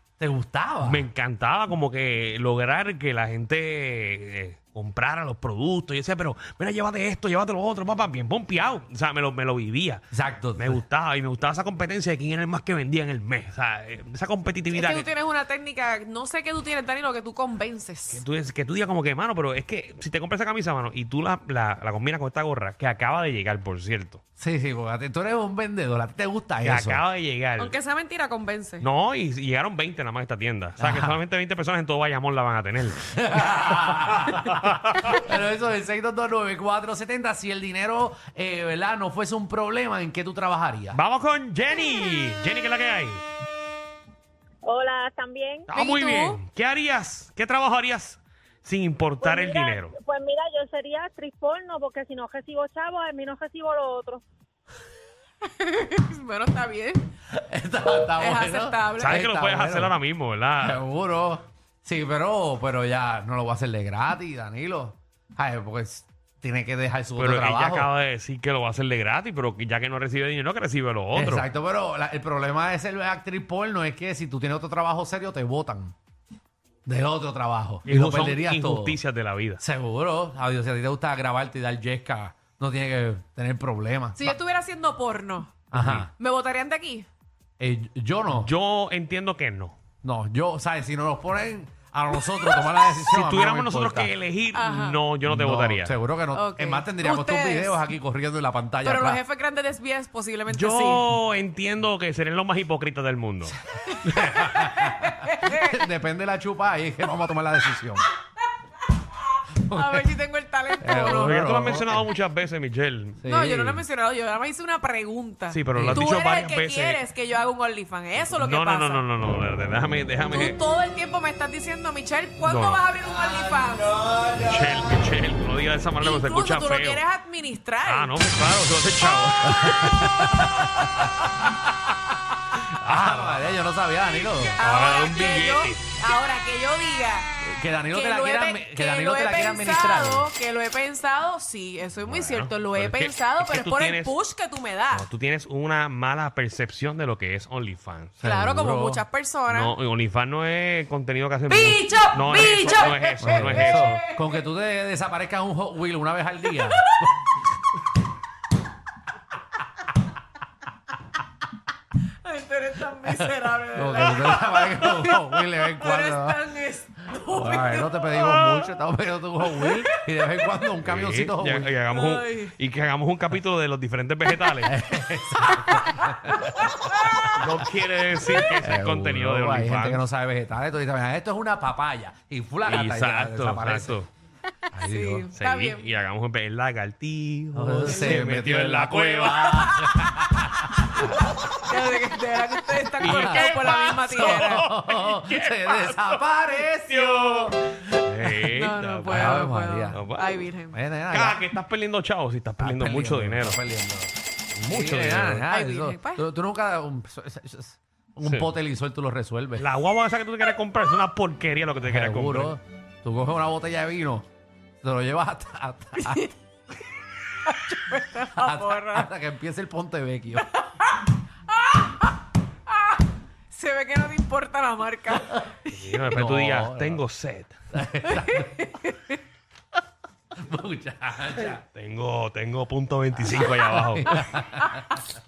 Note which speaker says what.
Speaker 1: ¿Te gustaba?
Speaker 2: Me encantaba como que lograr que la gente eh, comprara los productos. Yo decía, pero mira, llévate esto, llévate lo otro, papá, bien pompeado. O sea, me lo, me lo vivía.
Speaker 1: Exacto.
Speaker 2: Me gustaba y me gustaba esa competencia de quién era el más que vendía en el mes. O sea, eh, esa
Speaker 3: Es
Speaker 2: competitividad.
Speaker 3: que tú
Speaker 2: que-
Speaker 3: tienes una técnica, no sé qué tú tienes, Dani, lo que tú
Speaker 2: Que
Speaker 3: convences.
Speaker 2: tú, dices- que tú digas como que, mano, pero es que si te compras esa camisa, mano, y tú la, la, la combinas con esta gorra, que acaba de llegar, por cierto.
Speaker 1: Sí, sí, porque a ti- tú eres un vendedor, a ti te gusta
Speaker 2: Que
Speaker 1: eso.
Speaker 2: acaba de llegar.
Speaker 3: Aunque sea mentira, convence.
Speaker 2: No, y, y llegaron 20 nada más a esta tienda. O sea, que
Speaker 1: Ajá.
Speaker 2: solamente 20 personas en todo Bayamón la van a tener.
Speaker 1: Pero eso es 6229470. Si el dinero, eh, ¿verdad? No fuese un problema, ¿en qué tú trabajarías?
Speaker 2: Vamos con Jenny. Jenny, ¿qué es la que hay?
Speaker 4: Hola, también.
Speaker 2: Ah,
Speaker 3: ¿Y
Speaker 2: muy
Speaker 3: tú?
Speaker 2: bien. ¿Qué harías? ¿Qué trabajo harías sin importar
Speaker 4: Pues
Speaker 2: el
Speaker 4: mira,
Speaker 2: dinero?
Speaker 4: Pues mira, yo sería actriz porno, porque si no recibo chavos, a mí no recibo lo otro.
Speaker 3: Bueno, está bien.
Speaker 1: Está- está
Speaker 3: Es aceptable.
Speaker 2: Sabes que lo
Speaker 1: Está
Speaker 2: puedes
Speaker 1: bueno.
Speaker 2: hacer ahora mismo, ¿verdad?
Speaker 1: Seguro. Sí, pero, pero ya no lo voy a hacerle gratis, Danilo. Ay, porque s- tiene que dejar su
Speaker 2: Pero
Speaker 1: otro
Speaker 2: ella
Speaker 1: trabajo.
Speaker 2: acaba de decir que lo va a hacer de gratis, pero que ya que no recibe dinero, que recibe lo otro.
Speaker 1: Exacto, pero la- el problema de ser actriz porno es que si tú tienes otro trabajo serio, te votan del otro trabajo. Y,
Speaker 2: Y
Speaker 1: lo
Speaker 2: son
Speaker 1: perderías todo.
Speaker 2: injusticias de la vida.
Speaker 1: Seguro. Adiós, si a ti te gusta grabarte y dar yesca, no tiene que tener problemas.
Speaker 3: Si yo estuviera haciendo porno,
Speaker 1: Ajá.
Speaker 3: ¿me votarían de aquí?
Speaker 1: Eh, yo no.
Speaker 2: Yo entiendo que no.
Speaker 1: No, yo, ¿sabes? Si no nos ponen a nosotros a tomar la decisión. a mí
Speaker 2: Si
Speaker 1: no
Speaker 2: tuviéramos
Speaker 1: me
Speaker 2: nosotros
Speaker 1: importa.
Speaker 2: que elegir,
Speaker 3: Ajá.
Speaker 2: no, yo no te votaría.
Speaker 1: Seguro que no.
Speaker 3: Ok.
Speaker 1: Es más, tendríamos tus
Speaker 3: Ustedes.
Speaker 1: videos aquí corriendo en la pantalla.
Speaker 3: Pero los
Speaker 1: atrás.
Speaker 3: jefes grandes de SBS posiblemente sí.
Speaker 2: Yo entiendo que seré los más hipócritas del mundo.
Speaker 1: Depende de la chupa, ahí es que vamos a tomar la decisión.
Speaker 3: A ver si tengo el talento
Speaker 2: Eh,
Speaker 3: o no.
Speaker 1: Seguro.
Speaker 2: Pero ya tú lo has mencionado muchas veces, Michelle.
Speaker 3: No,
Speaker 1: Sí.
Speaker 3: yo no lo he mencionado. Yo nada más hice una pregunta.
Speaker 2: Sí, pero lo has
Speaker 3: Tú
Speaker 2: dicho
Speaker 3: eres
Speaker 2: varias
Speaker 3: el que
Speaker 2: veces.
Speaker 3: quieres que yo haga un OnlyFans. Eso es lo que
Speaker 2: No, no,
Speaker 3: pasa.
Speaker 2: no, no, no, no, de verdad, déjame,
Speaker 3: Tú
Speaker 2: déjame.
Speaker 3: todo el tiempo me estás diciendo, Michelle, ¿cuándo
Speaker 2: No.
Speaker 3: vas a abrir un OnlyFans?
Speaker 2: Michelle, Michelle, no digas de esa manera porque se
Speaker 3: Incluso
Speaker 2: escucha
Speaker 3: tú lo
Speaker 2: feo.
Speaker 3: quieres administrar.
Speaker 2: Ah, no, pues claro, yo soy chavo.
Speaker 1: Ah, María, yo no sabía, Danilo.
Speaker 2: Ahora
Speaker 3: Ahora
Speaker 2: un
Speaker 3: que yo,
Speaker 2: billete.
Speaker 3: ahora que yo diga,
Speaker 1: que Danilo te la
Speaker 3: lo he
Speaker 1: quiera,
Speaker 3: pe-
Speaker 1: me- que
Speaker 3: que
Speaker 1: Danilo
Speaker 3: lo
Speaker 1: te
Speaker 3: he
Speaker 1: la quiera administrar.
Speaker 3: pensado, que lo he pensado, sí, eso es muy
Speaker 2: Bueno,
Speaker 3: cierto, lo
Speaker 2: pero
Speaker 3: he
Speaker 2: es que-
Speaker 3: pensado,
Speaker 2: es que
Speaker 3: pero es
Speaker 2: tú
Speaker 3: por el
Speaker 2: tienes-
Speaker 3: push que tú me das.
Speaker 2: No, tú tienes una mala percepción de lo que es OnlyFans.
Speaker 3: claro, como
Speaker 1: Seguro.
Speaker 3: muchas personas.
Speaker 2: No, OnlyFans no es contenido que hace...
Speaker 3: ¡Bicho!
Speaker 2: No, es eso,
Speaker 3: ¡Bicho!
Speaker 2: no es eso,
Speaker 1: Bueno, pues
Speaker 2: no es eso.
Speaker 1: Con que tú te desaparezcas un Hot Wheel una vez al día.
Speaker 3: Ay, tú eres tan miserable,
Speaker 1: Con que
Speaker 3: ¿verdad?
Speaker 1: tú te desaparezcas un Hot Wheel de vez en
Speaker 3: Tú eres
Speaker 1: cuando.
Speaker 3: tan estúpido.
Speaker 1: Bueno, a ver, no te
Speaker 3: Ah.
Speaker 1: pedimos mucho, estamos pidiendo un Hot Wheel y de vez en cuando un camioncito
Speaker 2: Sí,
Speaker 1: Hot
Speaker 2: y,
Speaker 1: Wheel.
Speaker 2: y hagamos un,
Speaker 3: Ay.
Speaker 2: y que hagamos un capítulo de los diferentes vegetales. no quiere decir que ese es
Speaker 1: Seguro,
Speaker 2: contenido de
Speaker 1: Hay gente que Eh, no
Speaker 2: OnlyFans.
Speaker 1: sabe vegetales, tú dices, "Mira, esto es una papaya y fulana
Speaker 2: Exacto,
Speaker 1: desaparece.
Speaker 2: exacto.
Speaker 1: Ay,
Speaker 3: Sí.
Speaker 1: Dios.
Speaker 3: Está
Speaker 2: Sí,
Speaker 3: bien.
Speaker 2: Y hagamos el lagartijo.
Speaker 1: Oh, se metió en la cueva.
Speaker 3: De de verdad que ustedes están
Speaker 2: ¿Y
Speaker 3: cortados
Speaker 2: qué
Speaker 3: por la misma tijera.
Speaker 2: ¿Qué
Speaker 1: se
Speaker 2: pasó?
Speaker 1: desapareció.
Speaker 2: Ey,
Speaker 3: No, no
Speaker 2: está-
Speaker 3: puedo,
Speaker 1: Ave
Speaker 3: no
Speaker 1: María. Eh.
Speaker 3: puedo.
Speaker 2: No puedo.
Speaker 3: Ay, virgen.
Speaker 1: Bueno, nada,
Speaker 2: Cada
Speaker 1: ya.
Speaker 2: que estás perdiendo chavos y estás perdiendo
Speaker 1: Estás
Speaker 2: mucho dinero.
Speaker 1: perdiendo, estás perdiendo.
Speaker 2: Mucho
Speaker 1: Sí,
Speaker 2: dinero.
Speaker 1: nada, nada,
Speaker 3: Ay,
Speaker 1: eso-
Speaker 3: virgen, pues.
Speaker 1: tú, tú nunca un, un
Speaker 2: Sí.
Speaker 1: pote lisol tú lo resuelves.
Speaker 2: La guagua esa que tú te quieres comprar es una porquería lo que te quieres comprar.
Speaker 1: Seguro. Tú coges una botella de vino, te lo llevas hasta, hasta,
Speaker 3: Ah,
Speaker 1: hasta-
Speaker 3: porra.
Speaker 1: hasta que empiece el Ponte Vecchio.
Speaker 3: Se ve que no te importa la marca.
Speaker 2: Y no, después tú
Speaker 1: No,
Speaker 2: digas,
Speaker 1: no.
Speaker 2: tengo sed.
Speaker 1: Muchacha.
Speaker 2: Tengo, tengo punto 25 allá abajo.